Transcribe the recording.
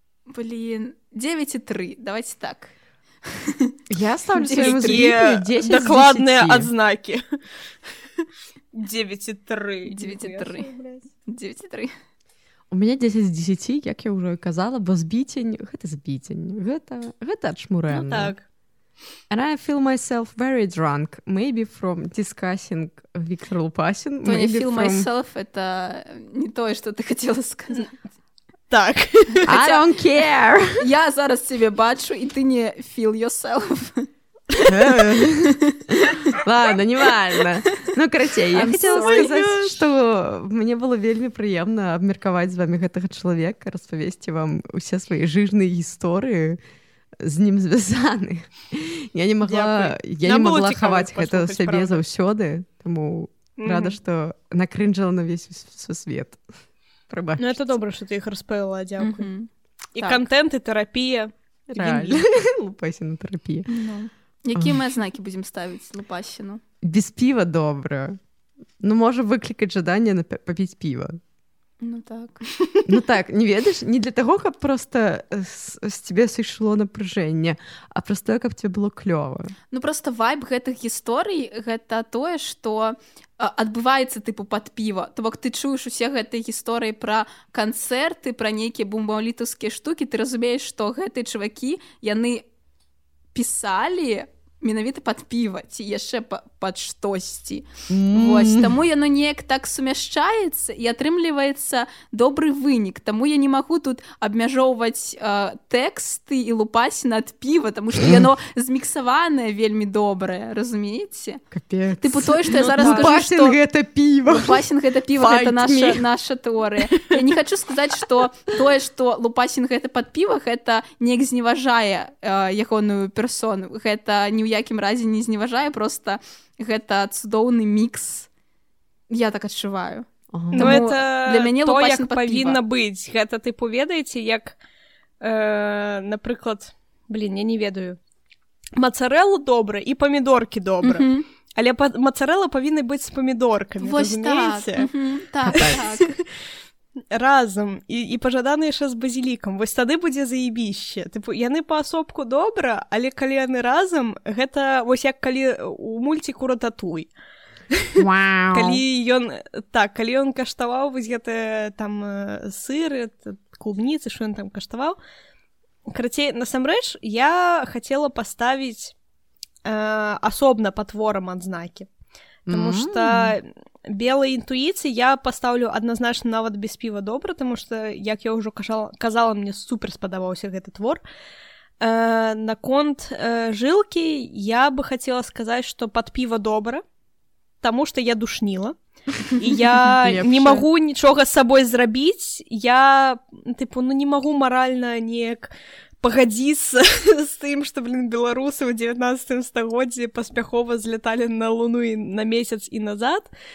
блин 9,3 давайте так. Я ставлю дакладныя адзнакі 9,3 9,3 9,3 у мяне 10 з 10 як я ўжо казала бо збіцень гэта збіцень гэта гэта адшмурэ ну, так And I feel myself very drunk, maybe from discussing Виктор Лупасин. То не feel from... myself, это не то, что ты хотела сказать. Так. I don't care. Я зараз тебе бачу, и ты не feel yourself. Ладно, не важно. Ну, карацей, я хотела сказаць, што мне было вельмі прыемна абмеркаваць з вами гэтага чалавека, распавесці вам усе свае жыжныя гісторыі з ім звязаны. Я не могла я не могла хаваць гэта сабе заўсёды, таму рада, што накрынжала на весь свет. Ну это добра, што ты іх распавяла, дзякую. І контент і тэрапія лупасіна тэрапія. Якія мы знакі будзем ставіць лупасіну без піва добра ну можа выклікаць жаданне на папіць піва ну так. Ну так не ведаеш не для таго каб просто з, з цябе сышло напружэнне а просто каб тебе было клёва ну просто вайб гэтых гісторый гэта тое что адбываецца тыпу под піва то бок ты чуеш усе гэтыя гісторыі пра канцэрты пра нейкія бумбалітаўскія штукі. Ты разумееш што гэтыя чувакі яны пісалі менавіта пад піва ці яшчэ пад штосьці. Mm. Вось таму яно неяк так сумяшчаецца і атрымліваецца добры вынік. Таму я не магу тут абмяжоўваць э, тэксты і лупасі над піва тому что яно зміксаванае вельмі добрае разумееце? Тыпу тое што я ну зараз ну, гэта піва. лупасін гэта піва это наша наша тэорыя. Я не хочу сказаць что тое что лупасін гэта пад піва гэта неяк зневажае э, ягоную персону. Гэта не ў якім разе не зневажае просто гэта цудоўны мікс. Я так адчуваю. Ну, это для мяне то як павінна быць. Гэта тыпу ведаеце як э, напрыклад блин я не ведаю. Мацарэлу добра і памідоркі добра. Mm -hmm. але мацарэла павінны быць з памідоркамі так. Mm -hmm. так, так. Разам і, і пажаданы яшчэ з базілікам вось тады будзе заебіще тыпу яны паасобку добра але калі яны разам гэта вось як калі у мульціку рататуй wow. калі ён так калі ён каштаваў вось гэта там сыры клубніцы що ён там каштаваў. Карацей насамрэч я хацела паставіць э, асобна патворам адзнакі. Таму што белай інтуіцыі я пастаўлю адназначна нават без піва добра, таму што як я ўжо кажала, казала мне супер спадабаўся гэты твор. Э, наконт э, жылкі я бы хацела сказаць, што пад піва добра, Таму што я душніла і я не магу нічога з сабой зрабіць я тыпу ну не магу маральна неяк пагадзіцца з тым што блин беларусы ў 19 стагоддзі паспяхова зляталі на луну і на месяц і назад